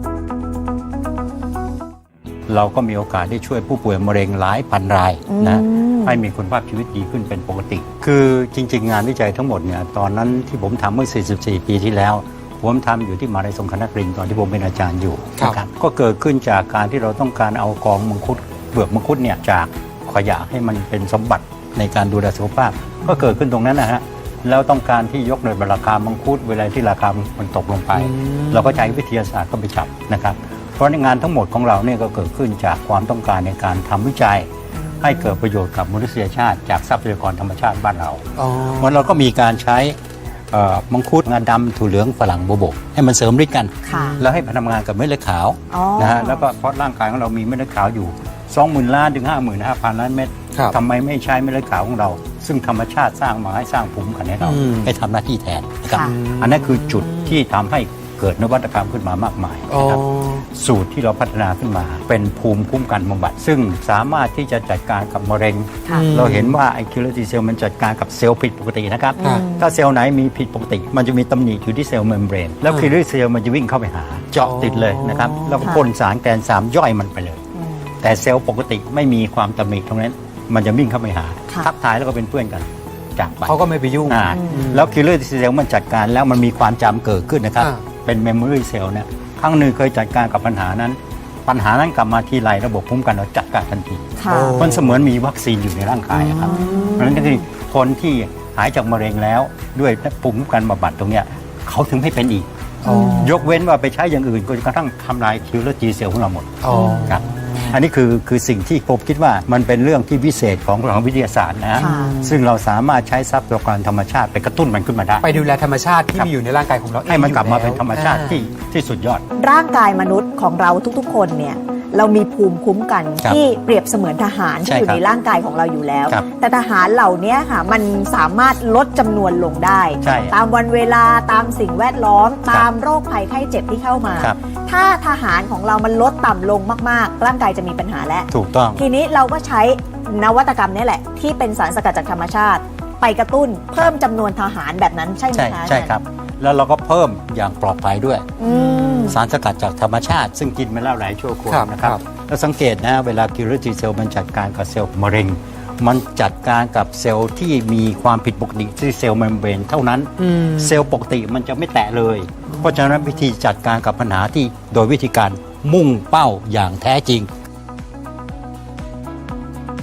เราก็มีโอกาสได้ช่วยผู้ป่วยมะเร็งหลายพันรายนะอืมให้มีคุณภาพชีวิตดีขึ้นเป็นปกติ คือจริง ๆ งานวิจัยทั้งหมดเนี่ยตอนนั้นที่ผมทำเมื่อ 44 ปีที่แล้ว ผมทำอยู่ที่มหาลัยสงขลานครินทร์ตอนที่ผมเป็นอาจารย์อยู่ครับนะครับก็เกิดขึ้นจากการที่เราต้องการเอากองมังคุดเปลือกมังคุดเนี่ยจากขยะให้มันเป็นสมบัติในการดูแลสุขภาพ ก็เกิดขึ้นตรงนั้นนะฮะแล้วต้องการที่ยกระดับราคามังคุดเวลาที่ราคามันตกลงไปอืมเราก็ใช้วิทยาศาสตร์เข้าไปจับนะครับ เพราะในงานทั้งหมดของเราเนี่ยก็เกิดขึ้นจากความต้องการในการทำวิจัย ให้เกิดประโยชน์กับมนุษยชาติ จากทรัพยากรธรรมชาติบ้านเราอ๋อวันเราก็มีการใช้ เอ่อมังคุดงาดำถั่วเหลืองฝรั่งโบวบก ให้มันเสริมฤทธิ์กัน ค่ะ แล้วให้มันทำงานกับเม็ดเลือดขาวอ๋อ นะฮะแล้วก็เพราะร่างกายของเรามีเม็ดเลือดขาวอยู่ 20,000 ล้านถึง 55,000 ล้านเม็ดครับ ทำไมไม่ใช้เม็ดเลือดขาวของเรา ซึ่งธรรมชาติสร้างมาให้สร้างภูมิคุ้มกันให้เรา อืม ให้ทำหน้าที่แทนนะครับ ค่ะ อันนั้นคือจุดที่ทำให้ เกิดนวัตกรรมขึ้นมามากมายอ๋อนะครับสูตรที่เราพัฒนาขึ้นมา เป็นภูมิคุ้มกันบำบัด ซึ่งสามารถที่จะจัดการกับมะเร็งค่ะเราเห็นว่าไอ้คิลเลอร์ทีเซลมันจัดการกับเซลล์ผิดปกตินะครับครับถ้าเซลล์ไหนมีผิดปกติ มันจะมีตำหนิอยู่ที่เซลล์เมมเบรนแล้วอืมคิลเลอร์เซลล์มันจะวิ่งเข้าไปหา เจาะติดเลยนะครับแล้วก็ค่ะพ่นสารแกนสามย่อยมันไปเลยอืมแต่เซลล์ปกติไม่มีความตำหนิตรงนั้น มันจะวิ่งเข้าไปหาค่ะทักทายแล้วก็เป็นเพื่อนกันจากไปเขาก็ไม่ไปยุ่งอ่าอืมแล้วคิลเลอร์เซลล์มันจัดการแล้วมันมีความจำเกิดขึ้นนะครับอ่า เป็นเมมโมรีเซลล์เนี่ยครั้งหนึ่งเคยจัดการกับปัญหานั้น ปัญหานั้นกลับมาทีไรระบบภูมิคุ้มกันเราจัดการทันทีค่ะโอ้มันเสมือนมีวัคซีนอยู่ในร่างกายอะครับอืมเพราะฉะนั้นก็คือคนที่หายจากมะเร็งแล้วด้วยภูมิคุ้มกันบำบัดตรงเนี้ยเขาถึงไม่เป็นอีกอ๋อยกเว้นว่าไปใช้อย่างอื่นก็กระทั่งทำลายคิวเลอร์จีเซลของเราหมดอ๋อ ครับ อันนี้คือคือสิ่งที่ผมคิดว่ามันเป็นเรื่องที่พิเศษของทางวิทยาศาสตร์นะฮะค่ะซึ่งเราสามารถใช้ทรัพยากรธรรมชาติไปกระตุ้นมันขึ้นมาได้ ไปดูแลธรรมชาติที่ครับมีอยู่ในร่างกายของเราให้มันกลับมาอยู่เป็นธรรมชาติแล้วที่ที่สุดยอด ร่างกายมนุษย์ของเราทุกๆ คนเนี่ยเรามีภูมิคุ้มกันครับที่เปรียบเสมือนทหารที่ใช่อยู่ครับในร่างกายของเราอยู่แล้วครับแต่ทหารเหล่านี้ค่ะมันสามารถลดจำนวนลงได้ใช่ตามวันเวลาตามสิ่งแวดล้อมครับตามโรคภัยไข้เจ็บที่เข้ามาครับ ถ้าทหารของเรามันลดต่ำลงมากๆ ร่างกายจะมีปัญหาแล้ว ถูกต้อง ทีนี้เราก็ใช้นวัตกรรมนี้แหละ ที่เป็นสารสกัดจากธรรมชาติ ไปกระตุ้นเพิ่มจำนวนทหารแบบนั้นใช่ไหมใช่คะใช่ครับ แล้วเราก็เพิ่มอย่างปลอดภัยด้วย อืม สารสกัดจากธรรมชาติ ซึ่งกินมาแล้วหลายชั่วโคตครับนะครับ ครับ แล้วสังเกตนะเวลาคิวเลอร์จีเซลมันจัดการกับเซลล์มะเร็ง มันจัดการกับเซลล์ที่มีความผิดปกติที่เซลล์เมมเบรนเท่านั้น อืม เซลล์ปกติมันจะไม่แตะเลย เพราะฉะนั้นวิธีจัดการกับปัญหาที่โดยวิธีการมุ่งเป้าอย่างแท้จริง